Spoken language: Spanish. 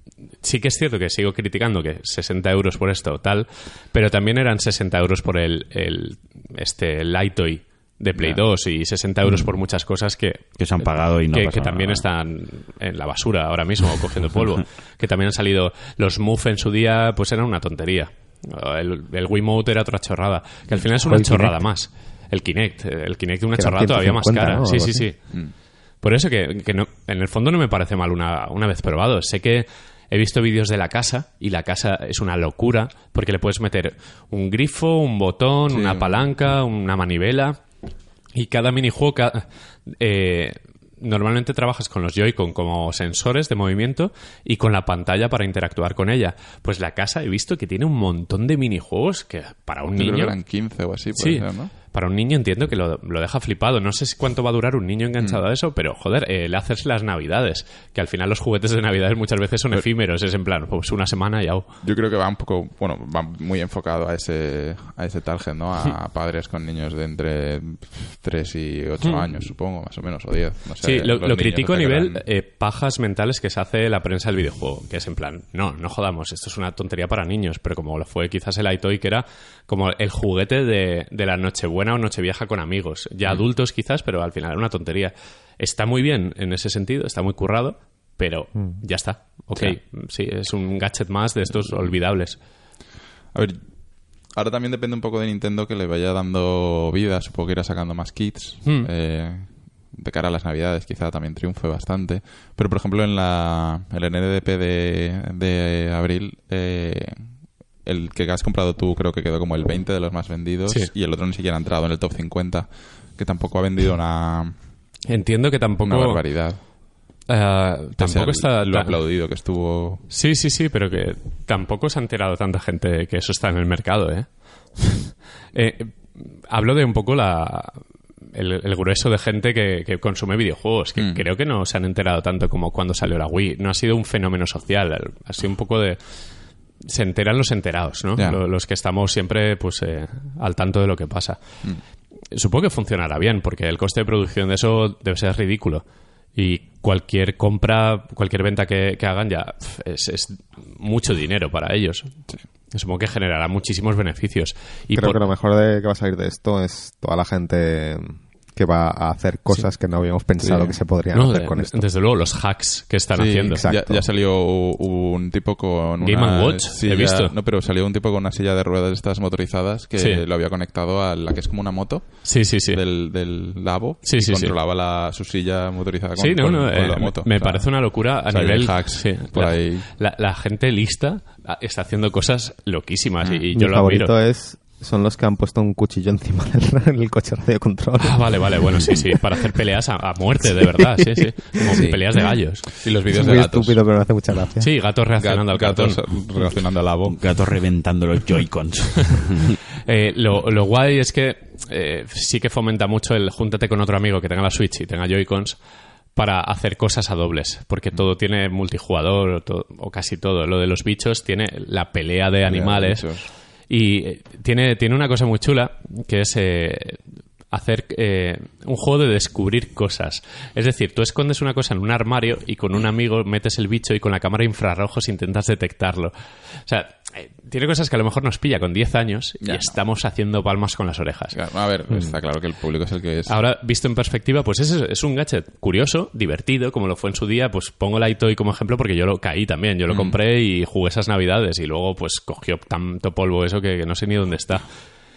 Sí que es cierto que sigo criticando que 60 euros por esto o tal, pero también eran 60 euros por el, el este Light Toy de Play 2 y 60 euros por muchas cosas que, Que se han pagado y no que, pasa que también nada. están en la basura ahora mismo o cogiendo polvo. que también han salido los Muff en su día, pues eran una tontería. El, el Wiimote era otra chorrada. Que al final es O una el chorrada Kinect. más. El Kinect. El Kinect una Que era chorrada todavía más 150, cara. ¿no? Sí, Algo sí, así. Mm. sí. Por eso que, que no, en el fondo no me parece mal una, una vez probado. Sé que he visto vídeos de la casa y la casa es una locura porque le puedes meter un grifo, un botón, Sí. una palanca, una manivela y cada minijuego... ca- eh, Normalmente trabajas con los Joy-Con como sensores de movimiento y con la pantalla para interactuar con ella. Pues la casa he visto que tiene un montón de minijuegos que para un Yo creo que niño eran 15 o así, puede Sí, ser, ¿no? para un niño entiendo que lo, lo deja flipado. No sé si cuánto va a durar un niño Mm. enganchado a eso, pero joder, eh, le haces las navidades. Que al final los juguetes de navidades muchas veces son efímeros. Es en plan, pues una semana y au. Yo creo que va un poco, bueno, va muy enfocado a ese, a ese target, ¿no? A padres con niños de entre 3 y 8 años, supongo, más o menos, o 10. no Hmm. sé, Sí, lo, los lo niños critico a estos que nivel eran- eh, pajas mentales que se hace la prensa del videojuego, que es en plan, no, no jodamos, esto es una tontería para niños, pero como lo fue quizás el iToy, que era como el juguete de, de la Nochebuena o Nochevieja con amigos, ya Mm. adultos quizás, pero al final era una tontería. Está muy bien en ese sentido, está muy currado, pero Mm. ya está. Ok, Sí. sí, es un gadget más de estos olvidables. A ver, ahora también depende un poco de Nintendo que le vaya dando vida, supongo que irá sacando más kits. Hmm. eh, de cara a las navidades quizá también triunfe bastante. Pero por ejemplo en la el NDP de, de abril, eh, el que has comprado tú creo que quedó como el 20 de los más vendidos Sí. y el otro ni siquiera ha entrado en el top 50, que tampoco ha vendido una, Entiendo que tampoco... una barbaridad. Pues eh, Pese tampoco al- está... lo ta- aplaudido que estuvo Sí, sí, sí, pero que tampoco se ha enterado tanta gente que eso está en el mercado, ¿eh? Eh, hablo de un poco la, el, el grueso de gente que, que consume videojuegos, que Mm. creo que no se han enterado tanto como cuando salió la Wii. No ha sido un fenómeno social, ha sido un poco de... Se enteran los enterados, ¿no? Ya. Lo- Los que estamos siempre pues, eh, al tanto de lo que pasa. Mm. Supongo que funcionará bien, porque el coste de producción de eso debe ser ridículo. Y cualquier compra, cualquier venta que, que hagan ya pf, es, es mucho dinero para ellos. Supongo que generará muchísimos beneficios. Y Creo por- que lo mejor de que va a salir de esto es toda la gente que va a hacer cosas que no habíamos pensado Sí. que se podrían no, hacer de- con esto. desde luego, los hacks que están Sí, haciendo. exacto. Ya, ya salió un tipo con Game una and Watch, silla- he visto. No, pero salió un tipo con una silla de ruedas de estas motorizadas que Sí. lo había conectado a la que es como una moto Sí, sí, sí. del, del labo Sí, y sí, sí. controlaba la, su silla motorizada con, Sí, no, con- no, con eh, la moto. me O sea, parece una locura a o sea, hay nivel hacks sí, por la, ahí. la- la gente lista ah, está haciendo cosas loquísimas y, y Mm. Mi yo lo admiro. favorito es son los que han puesto un cuchillo encima del, del coche radio control. Ah, vale, vale, bueno, sí, sí, para hacer peleas a, a muerte, de verdad, sí, sí, como Sí. peleas de gallos. Y los es vídeos de muy gatos. estúpido, pero me hace mucha gracia. Sí, gatos reaccionando Ga- al cartón. gatos relacionando al labo. Gatos reventando los Joy-Cons. Eh, lo, lo guay es que eh, sí que fomenta mucho el júntate con otro amigo que tenga la Switch y tenga Joy-Cons para hacer cosas a dobles, porque todo tiene multijugador o, to- o casi todo. Lo de los bichos tiene la pelea de animales bichos. y eh, tiene, tiene una cosa muy chula que es eh, hacer eh, un juego de descubrir cosas. Es decir, tú escondes una cosa en un armario y con un amigo metes el bicho y con la cámara infrarrojos intentas detectarlo. O sea, eh, tiene cosas que a lo mejor nos pilla con 10 años y Ya, no. estamos haciendo palmas con las orejas. A ver, Mm. está claro que el público es el que es. Ahora, visto en perspectiva, pues es, es un gadget curioso, divertido, como lo fue en su día. Pues pongo el iToy como ejemplo porque yo lo caí también. Yo lo compré y jugué esas navidades y luego pues cogió tanto polvo eso que, que no sé ni dónde está.